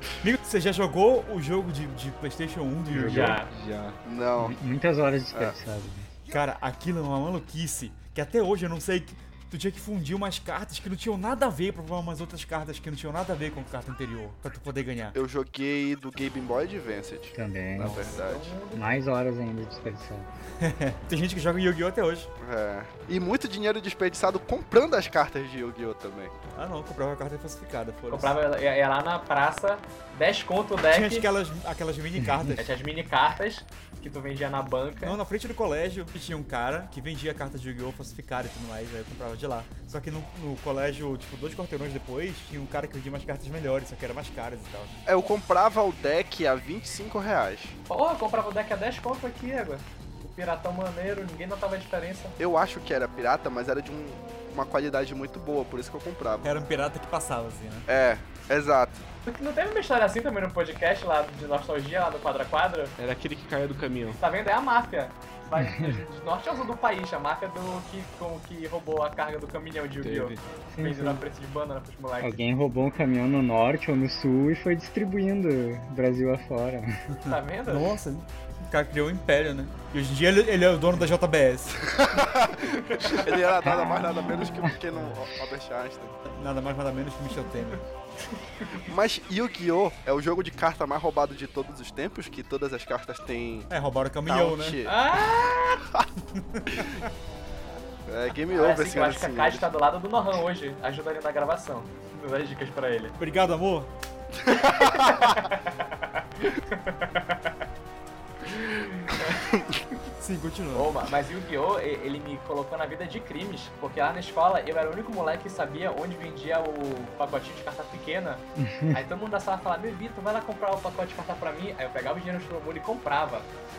Amigo, você já jogou o jogo de, de PlayStation 1 do Yu-Gi-Oh? Já. Já. Não. Muitas horas desperdiçadas. né? Cara, aquilo é uma maluquice que até hoje eu não sei. que- Tu tinha que fundir umas cartas que não tinham nada a ver pra formar umas outras cartas que não tinham nada a ver com a carta anterior, pra tu poder ganhar. Eu joguei do Game Boy Advance, Também. na verdade. Mais horas ainda desperdiçadas. Tem gente que joga Yu-Gi-Oh até hoje. É. E muito dinheiro desperdiçado comprando as cartas de Yu-Gi-Oh! também. Ah não, comprava a carta falsificada, foda-se. Comprava, ia, ia lá na praça, 10 conto o Tinha deck, aquelas, aquelas mini cartas. tinha as mini cartas que tu vendia na banca. Não, na frente do colégio tinha um cara que vendia cartas de Yu-Gi-Oh! falsificada e tudo mais, aí eu comprava de lá. Só que no, no colégio, tipo, dois quarteirões depois, tinha um cara que vendia umas cartas melhores, só que eram mais caras e tal. É, Eu comprava o deck a 25 reais. Porra, comprava o deck a 10 conto aqui, água. O piratão maneiro, ninguém notava a diferença. Eu acho que era pirata, mas era de um- uma qualidade muito boa, por isso que eu comprava. Era um pirata que passava, assim, né? É, exato. Porque Não teve uma história assim também no podcast lá de nostalgia, lá do quadra a quadra? Era aquele que caía do caminhão. Tá vendo? É a máfia. Vai de norte ao sul do país, a máfia do que, com, que roubou a carga do caminhão de Yu-Gi-Oh! Teve. Sim, Vendendo a sim. preço de banana pros moleques. Alguém roubou um caminhão no norte ou no sul e foi distribuindo Brasil afora. Tá vendo? Nossa, o cara criou um império, né? E hoje em dia ele, ele é o dono da JBS. Ele era nada mais nada menos que o pequeno Albert Einstein. Nada mais, nada menos que Michel Temer. Mas Yu-Gi-Oh! é o jogo de carta mais roubado de todos os tempos, que todas as cartas têm É, roubaram o caminhão, né? taunt. Ah, É game é over, assim que eu senhoras acho e que a Kate senhores. tá do lado do Nohan hoje, ajudando ele na gravação. Vou dar dicas pra ele. Obrigado, amor. Sim, continua. Ô, ma- mas Yu-Gi-Oh! e- ele me colocou na vida de crimes, porque lá na escola eu era o único moleque que sabia onde vendia o pacotinho de carta pequena. Aí todo mundo da sala falava, meu Vitor, vai lá comprar o pacote de carta pra mim. Aí eu pegava o dinheiro do todo mundo e comprava.